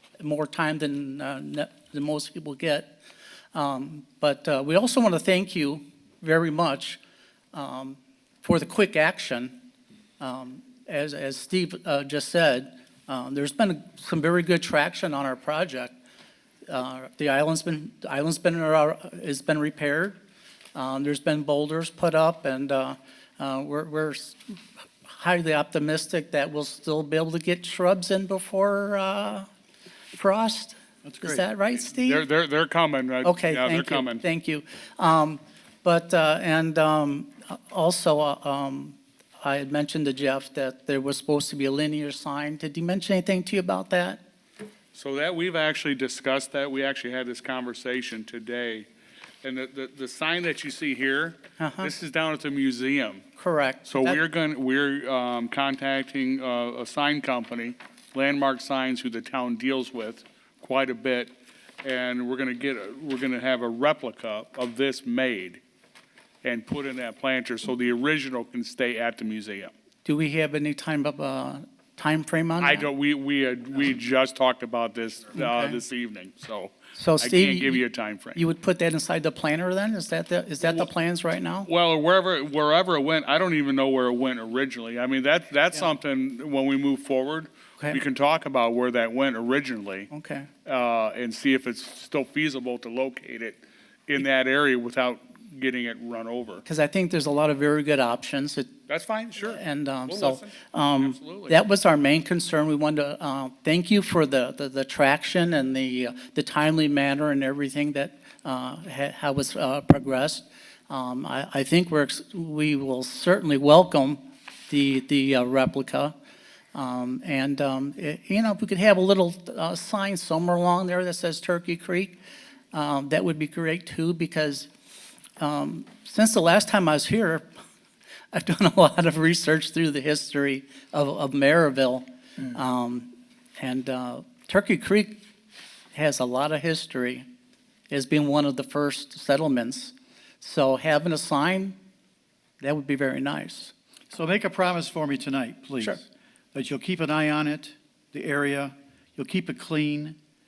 more time than, uh, ne- than most people get. Um, But uh, we also want to thank you very much um, for the quick action. Um, As, as Steve uh, just said, uh, there's been some very good traction on our project. Uh, The island's been, the island's been, uh, has been repaired. Uh, There's been boulders put up, and uh, uh, we're we're highly optimistic that we'll still be able to get shrubs in before uh, frost. That's Is great. that right, Steve? They're, they're, they're coming. right? Okay, Yeah, they're thank you, coming. thank you. Um, But, uh, and um, also, uh, um, I had mentioned to Jeff that there was supposed to be a linear sign. Did he mention anything to you about that? So that, we've actually discussed that. We actually had this conversation today. And the, the, the sign that you see here, Uh-huh. this is down at the museum. Correct. So That- we're going, we're um, contacting uh, a sign company, Landmark Signs, who the town deals with quite a bit. And we're going to get, a- we're going to have a replica of this made and put in that planter so the original can stay at the museum. Do we have any time of, uh, timeframe on that? I don't, we, we, had- we just talked about this, uh, Okay. this evening, so. So I Steve, can't give you- you a time frame. You would put that inside the planner then? Is that the, is that the plans right now? Well, wherever, wherever it went, I don't even know where it went originally. I mean, that, that's something, when we move forward, Okay. we can talk about where that went originally. Okay. Uh, and see if it's still feasible to locate it in that area without getting it run over. Because I think there's a lot of very good options. It- That's fine, sure. And um, We'll so, listen. um, Absolutely. that was our main concern. We wanted to uh, thank you for the, the- the traction and the, uh, the timely manner and everything that uh, ha- how was uh, progressed. Um, I, I think we're, ex- we will certainly welcome the, the uh, replica. Um, And, um, i- you know, if we could have a little uh, sign somewhere along there that says Turkey Creek, um, that would be great too, because um, since the last time I was here, I've done a lot of research through the history of, of Maryville. Mm. Um, and uh, Turkey Creek has a lot of history as being one of the first settlements. So having a sign, that would be very nice. So make a promise for me tonight, please. Sure. That you'll keep an eye on it, the area, you'll keep it clean,